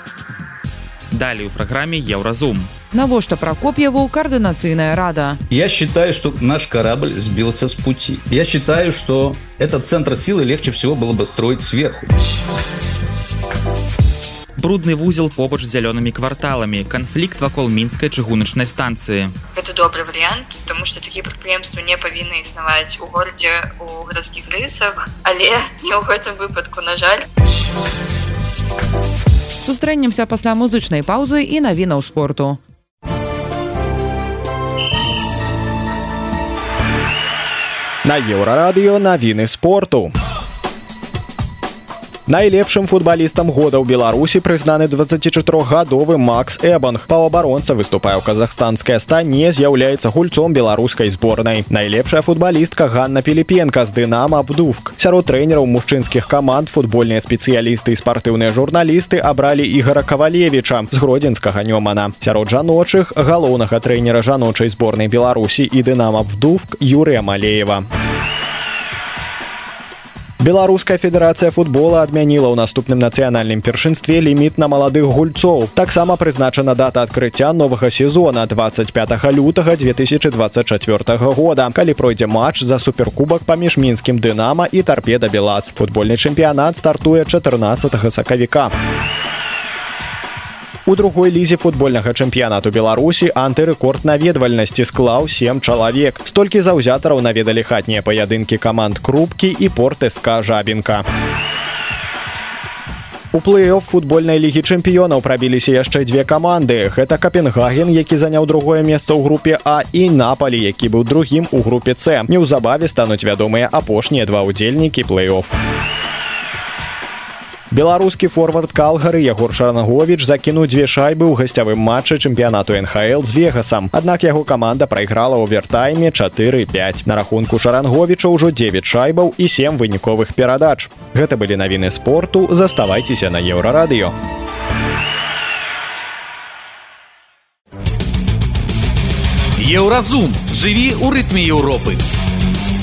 Далее в программе Евразум. Навошта Прокопьеву координационная рада? Я считаю, что наш корабль сбился с пути. Я считаю, что этот центр силы легче всего было бы строить сверху брудны вузел побач з зялёнымі кварталамі. Канфлікт вакол мінскай чыгуначнай станцыі. Это добрый вариант тому что такія прадпрыемствы не павінны існаваць у горадзе у гарадскіх рысах але не ў гэтым выпадку на жаль. Сустрэнемся пасля музычнай паўзы і навінаў спорту. На еўрарадыё навіны спорту. у Найлепшым футбалістам года ў Беларусі прызнаны 24гадовы Макс Эбанг. Паўабаронца выступае ў казахстанскай стане з'яўляецца гульцом беларускай зборнай. Найлепшая футбалістка Ганна Пелепенка з дынама Абдувк. Сярод трэнераў мужчынскіх каманд футбольныя спецыялісты і спартыўныя журналісты абралі ігора кавалевіча з гродзенскага нёмана. Сярод жаночых галоўнага трэнера жаночай зборнай Беларусі і дынама Абдувк Юрыя Малеева. Беларуская федэрацыя футбола адмяніла ў наступным нацыянальным першынстве ліміт на маладых гульцоў. Таксама прызначана дата адкрыцця новага сезона 25 лютага 2024 года, калі пройдзе матч за суперкубак паміж мінскім дынама і тарпеда Белас. Футбольны чэмпіянат стартуе 14 сакавіка. У другой лізе футбольнага чэмпіянату Беларусі антырэкорд наведвальнасці склаў сем чалавек. Столькі заўзятараў наведалі хатнія паядынкі каманд крупкі і портэска жабінка. У плэй-оф футбольнай лігі чэмпіёнаў прабіліся яшчэ дзве каманды. Гэта Капенгаген, які заняў другое месца ў групе А і Напалі, які быў другім у групе С. Неўзабаве стануць вядомыя апошнія два ўдзельнікі плэй-оф. Беларускі форвард калгары Ягор Шаранагович закінуў дзве шайбы ў гасцявым матчы чэмпіянату НХл з вегасам. Аднак яго каманда прайграла ў вертайме 4-5. На рахунку Шаранговіча ўжо 9 шайбаў і сем выніковых перадач. Гэта былі навіны спорту, заставайцеся на еўрарадыё. Еўразум жыві ў рытме Еўропы.